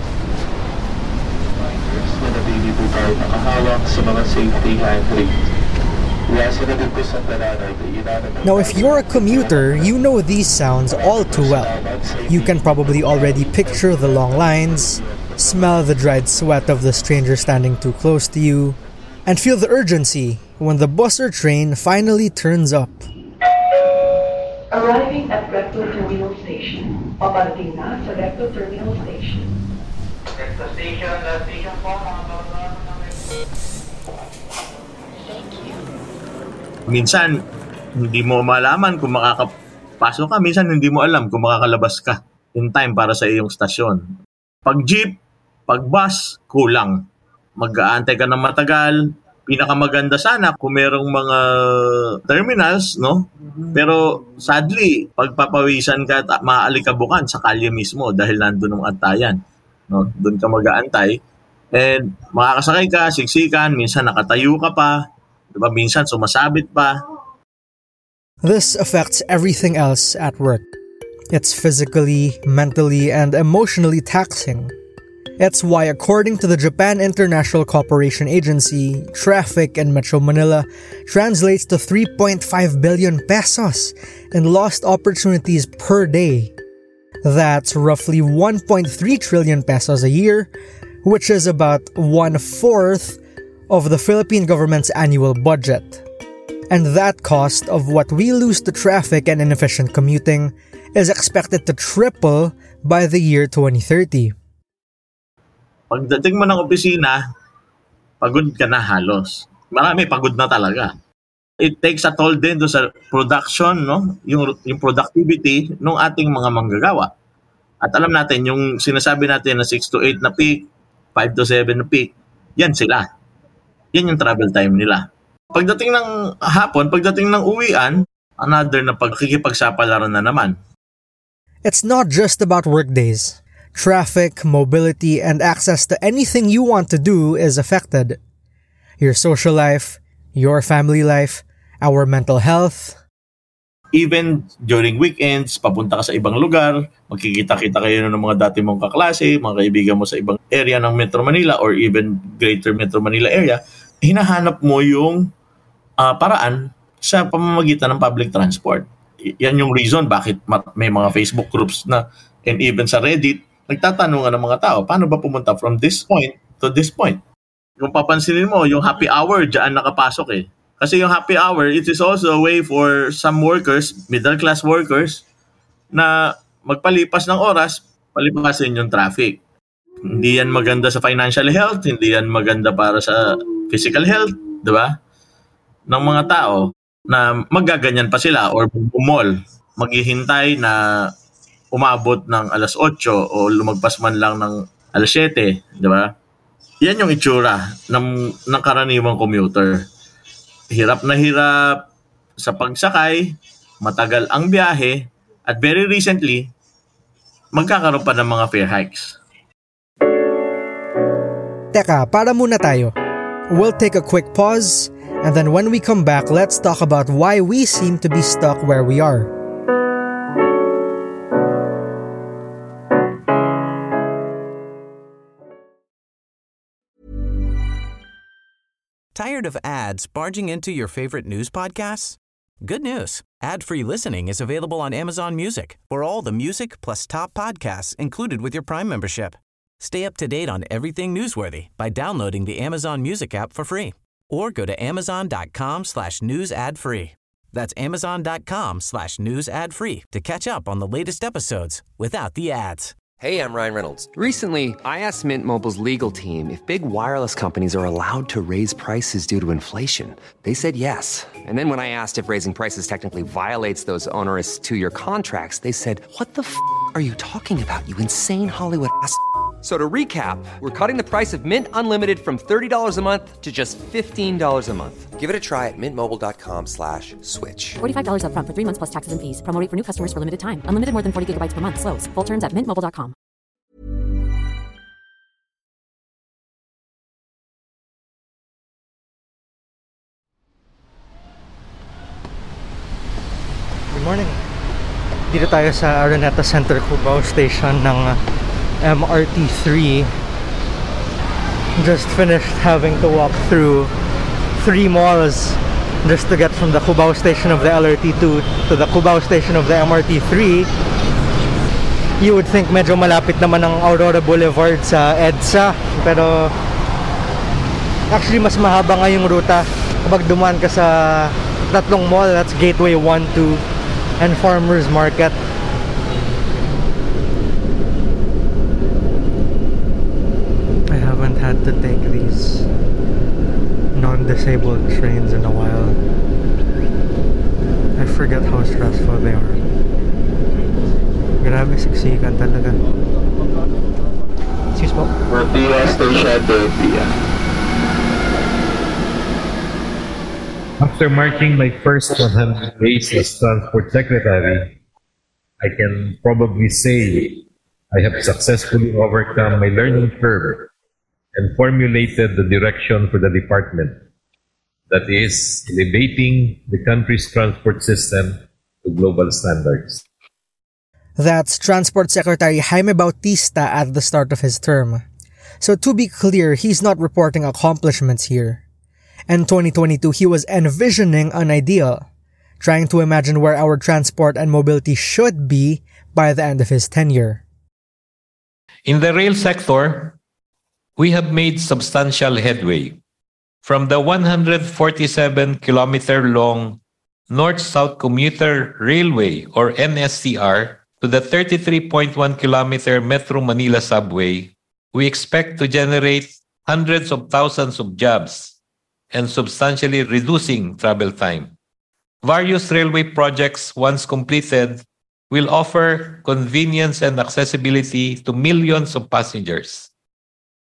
Now, if you're a commuter, you know these sounds all too well. You can probably already picture the long lines, smell the dried sweat of the stranger standing too close to you, and feel the urgency when the bus or train finally turns up. Arriving at Recto Terminal Station. Paparating na sa Recto Terminal Station. Minsan hindi mo malaman kung makakapasok ka, minsan hindi mo alam kung makakalabas ka in time para sa iyong stasyon. Pag jeep, pag bus, kulang. Mag-aantay ka ng matagal. Pinakamaganda sana kung merong mga terminals, no? Pero sadly, pagpapawisan ka at maaalikabukan sa kalye mismo dahil nandun ang antayan. No? Doon ka mag-aantay. And makakasakay ka, siksikan, minsan nakatayo ka pa, Diba? Minsan sumasabit pa. This affects everything else at work. It's physically, mentally, and emotionally taxing. It's why, according to the Japan International Cooperation Agency, traffic in Metro Manila translates to 3.5 billion pesos in lost opportunities per day. That's roughly 1.3 trillion pesos a year, which is about one fourth of the Philippine government's annual budget. And that cost of what we lose to traffic and inefficient commuting is expected to triple by the year 2030. Pagdating mo ng opisina, pagod ka na halos. Marami pagod na talaga. It takes a toll din do sa production, no? Yung, yung productivity ng ating mga manggagawa. At alam natin, yung sinasabi natin na 6 to 8 na peak, 5 to 7 na peak, yan sila yan yung travel time nila. Pagdating ng hapon, pagdating ng uwian, another na pagkikipagsapalaran na naman. It's not just about workdays. Traffic, mobility, and access to anything you want to do is affected. Your social life, your family life, our mental health. Even during weekends, papunta ka sa ibang lugar, magkikita-kita kayo ng mga dati mong kaklase, mga kaibigan mo sa ibang area ng Metro Manila or even greater Metro Manila area, hinahanap mo yung uh, paraan sa pamamagitan ng public transport. Yan yung reason bakit may mga Facebook groups na and even sa Reddit, nagtatanungan ng mga tao, paano ba pumunta from this point to this point? Kung papansinin mo, yung happy hour, dyan nakapasok eh kasi yung happy hour, it is also a way for some workers, middle class workers, na magpalipas ng oras, palipasin yung traffic. Hindi yan maganda sa financial health, hindi yan maganda para sa physical health, di ba? Ng mga tao na magaganyan pa sila or bumol, maghihintay na umabot ng alas 8 o lumagpas man lang ng alas 7, di ba? Yan yung itsura ng, ng karaniwang commuter hirap na hirap sa pagsakay, matagal ang biyahe, at very recently, magkakaroon pa ng mga fare hikes. Teka, para muna tayo. We'll take a quick pause, and then when we come back, let's talk about why we seem to be stuck where we are. Tired of ads barging into your favorite news podcasts? Good news. Ad-free listening is available on Amazon Music for all the music plus top podcasts included with your Prime membership. Stay up to date on everything newsworthy by downloading the Amazon Music app for free or go to amazon.com slash news ad free. That's amazon.com slash news ad free to catch up on the latest episodes without the ads. Hey, I'm Ryan Reynolds. Recently, I asked Mint Mobile's legal team if big wireless companies are allowed to raise prices due to inflation. They said yes. And then when I asked if raising prices technically violates those onerous two year contracts, they said, What the f are you talking about, you insane Hollywood ass? So to recap, we're cutting the price of Mint Unlimited from $30 a month to just $15 a month. Give it a try at mintmobile.com slash switch. $45 up front for three months plus taxes and fees. Promo for new customers for limited time. Unlimited more than 40 gigabytes per month. Slows. Full terms at mintmobile.com. Good morning. Dito tayo sa Araneta Center Cubao Station ng uh, MRT3 just finished having to walk through three malls just to get from the Cubao station of the LRT2 to the Cubao station of the MRT3 you would think medyo malapit naman ang Aurora Boulevard sa EDSA pero actually mas mahaba nga yung ruta kapag dumaan ka sa tatlong mall that's Gateway 1, 2 and Farmers Market had to take these non-disabled trains in a while. I forget how stressful they are. Grabe siksikan talaga. Excuse po. Martia Station Delphia. After marking my first 100 days as Transport Secretary, I can probably say I have successfully overcome my learning curve and formulated the direction for the department that is elevating the country's transport system to global standards. That's Transport Secretary Jaime Bautista at the start of his term. So to be clear, he's not reporting accomplishments here. In 2022, he was envisioning an ideal, trying to imagine where our transport and mobility should be by the end of his tenure. In the rail sector, we have made substantial headway. From the 147 kilometer long North South Commuter Railway or NSCR to the 33.1 kilometer Metro Manila subway, we expect to generate hundreds of thousands of jobs and substantially reducing travel time. Various railway projects, once completed, will offer convenience and accessibility to millions of passengers.